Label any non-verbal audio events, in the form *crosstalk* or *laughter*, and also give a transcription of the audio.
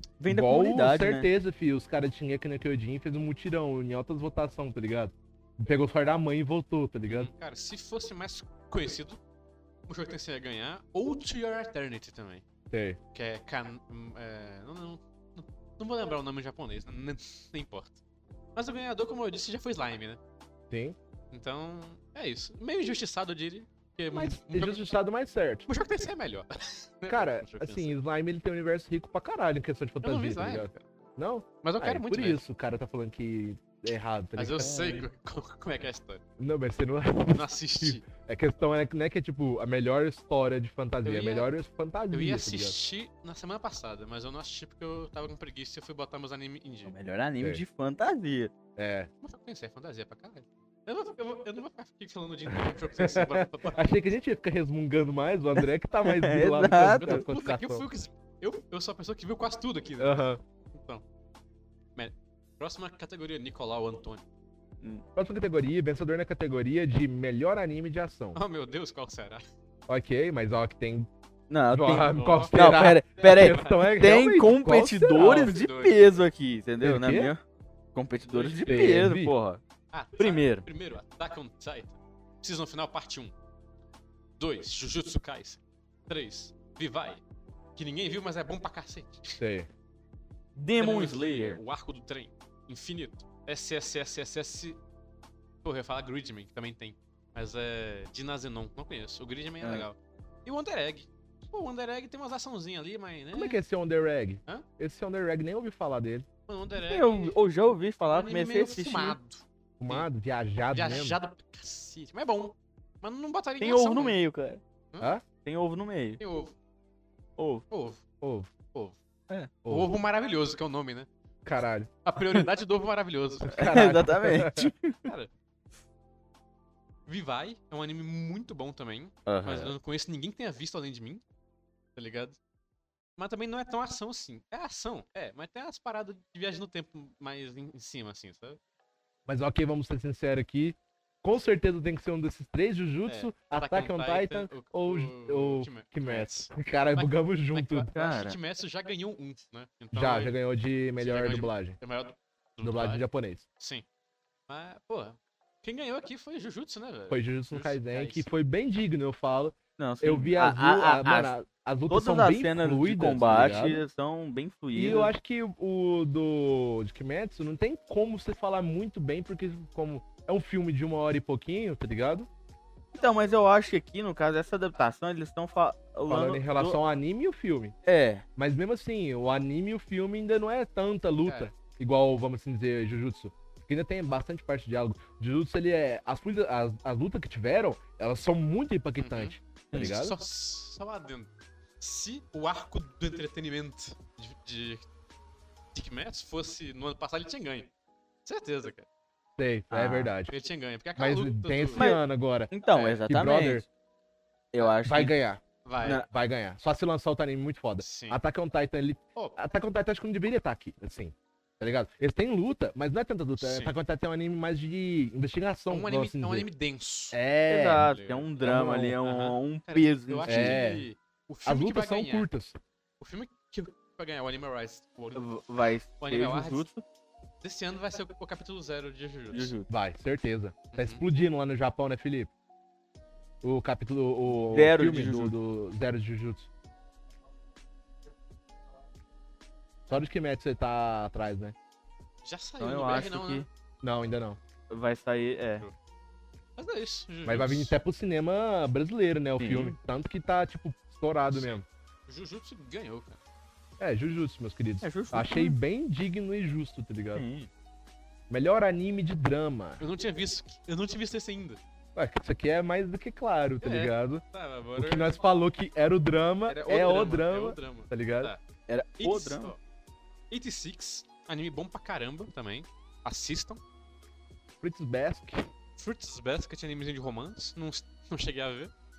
Vem da Igual, comunidade, né? certeza, fi, os caras de Shingeki no Kyojin fez um mutirão em altas votações, tá ligado? Pegou o suor da mãe e voltou, tá ligado? Cara, se fosse mais conhecido, o jogo Tensei ia ganhar. Ou To Your Eternity também. Sei. Que é. Kan... hum, é, não, não, não. Não vou lembrar o nome em japonês, n- nem, *laughs* importa. Mas o ganhador, como eu disse, já foi slime, né? Sim. Então, é isso. Meio injustiçado, eu diria. Porque Mas o jogo- justiçado mais certo. o jogo Tensei é melhor. *laughs* Cara, O jogo assim, Tensei. slime ele tem um universo rico pra caralho em questão de Eu não vi fantasia, tá slime. ligado? cara. Não? Mas eu Ah, quero é muito por ver. isso o cara tá falando que é errado, tá Mas ligado? eu sei co- *laughs* como é que é *laughs* a história. Não, mas você não é. Não assisti. A questão é, não é que é tipo a melhor história de fantasia, Eu é a ia- melhor fantasia. Eu tá ia ligado? assistir na semana passada, mas eu não assisti porque eu tava com preguiça e eu fui botar meus animes em É dia. O melhor anime É. de fantasia. É. Mas eu pensei, é fantasia pra caralho. Eu não, eu, vou- eu não vou ficar aqui falando de Jogo Sensei. pra- pra- pra- Achei que a gente ia ficar resmungando mais, o André que tá mais *laughs* É, do lado exato. com Eu, essas tô, puta, que eu, classificações. fui, o que- eu, eu sou a pessoa que viu quase tudo aqui. Né? Aham. Então. Mer- Próxima categoria, Nicolau Antônio. Próxima categoria, vencedor na categoria de melhor anime de ação. Oh meu Deus, qual será? Ok, mas ó, que tem. Não, tem... Ah, tem- *laughs* qual Não, será? não pera, pera aí. A questão é Tem realmente, qual será? competidores de Competidores. peso aqui, entendeu? Tem Na quê? minha... Competidores de Teve. peso, porra. Ah, tá. Primeiro. Primeiro, Attack on Titan. Season Final, parte 1. 2. Jujutsu Kaisen. 3. Vivai. Que ninguém viu, mas é bom pra cacete. Sei. Demon Slayer. O Arco do Trem. Infinito. SSSSS. Porra, eu ia falar Gridman, que também tem. Mas é. Dinazenon, não conheço. O Gridman é, É. legal. E o Wonder Egg. Pô, o Wonder Egg tem umas açãozinhas ali, mas. Né? Como é que é esse Under Egg? Hã? Esse Under Egg nem ouvi falar dele. Mano, o Wonder Egg. é? Eu, eu já ouvi é um falar, anime comecei a meio assistir. tá fumado. Fumado, viajado, mesmo. Viajado pra cacete. Mas é bom. Mas não botaria Tem em ovo ação, no não. meio, cara. Hã? Tem ovo no meio. Tem ovo. *laughs* Ovo. Ovo. Ovo. Ovo. É. O ovo maravilhoso, que é o nome, né? Caralho. A prioridade do *laughs* ovo maravilhoso. Caralho. Exatamente. Vivai é um anime muito bom também, mas É. eu não conheço ninguém que tenha visto além de mim, tá ligado? Mas também não é tão ação assim. É ação, é, mas tem umas paradas de viagem no tempo mais em, em cima, assim, sabe? Mas ok, vamos ser sinceros aqui. Com certeza tem que ser um desses três Jujutsu, É. Attack on Titan ou, ou Kime- Kimetsu. Cara, Mas- bugamos Mas junto. eu acho É que Cara. Kimetsu já ganhou um, né? Então, Já, já ganhou de ganhou melhor de- dublagem. É maior do, Dublagem de japonês. Sim. Mas, porra, quem ganhou aqui foi Jujutsu, né, velho? Foi tá Jujutsu no Jujutsu Kaisen, que Kaisen. foi bem digno, eu falo. Não, sim. Eu vi A- azul, a- a, a- mano, as- a- as lutas Todas são as bem cenas de fluidas, tá ligado? combate são bem e fluídas. eu acho que o do de Kimetsu não tem como você falar muito bem, porque como é um filme de uma hora e pouquinho, tá ligado? Então, mas eu acho que aqui, no caso, essa adaptação, eles estão falando... Falando em relação ao anime e o filme. do- É, Mas mesmo assim, o anime e o filme ainda não é tanta luta, É. igual, vamos assim dizer, Jujutsu. Porque ainda tem bastante parte de diálogo. Jujutsu, ele é. As, fluida- as, as lutas que tiveram, elas são muito impactantes, tá Gente, ligado? Uhum. Só, só lá dentro. Se o arco do entretenimento de, de, de Kimetsu fosse no ano passado, ele tinha ganho. Certeza, cara. Sei, é Ah. verdade. Ele tinha ganho. Porque é aquela Mas luta tem do... esse Mas- ano agora. então, É, que exatamente. brother eu acho Vai que ganhar. Vai. Não. Vai ganhar. Só se lançar outro anime muito foda. Sim. Attack on Titan, ele. Ó. Attack on Titan acho que não deveria estar aqui, assim. Tá ligado? Eles têm luta, mas não é tanta luta. Sim. Attack on Titan é um anime mais de É investigação. um anime, vamos assim é um dizer. anime denso. É. Exato, é um drama ali, é um, Aham. um Cara, peso. Eu em acho si. É. que o As filme que lutas vai são ganhar. curtas. O filme que vai ganhar, o Anime Rise, o Ouro Vai O ser anime é arts- Jujutsu desse ano vai ser o capítulo zero de Jujutsu. Jujutsu. Vai, certeza. Tá Uhum. explodindo lá no Japão, né, Felipe? O capítulo. O Zero filme de do, do Zero de Jujutsu. Só de Kimetsu você tá atrás, né? Já saiu Então no eu BR acho não, né? que Não, ainda não. vai sair, é. Mas é isso, Jujutsu. Mas vai vir até pro cinema brasileiro, né? O Sim. filme. Tanto que tá, tipo, estourado Sim. mesmo. Jujutsu ganhou, cara. É, Jujutsu, meus queridos. É Jujutsu. Achei bem digno e justo, tá ligado? Sim. Melhor anime de drama. Eu não tinha visto, eu não tinha visto esse ainda. Ué, isso aqui é mais do que claro, tá É. ligado? Tá, agora... O que nós falou que era o drama, Era é o É o drama, drama. tá ligado? Tá. Era o 86, drama. ó, 86, anime bom pra caramba também. Assistam. Fritz Basque. Fruits Basket, animezinho de romance. Não, não cheguei a ver.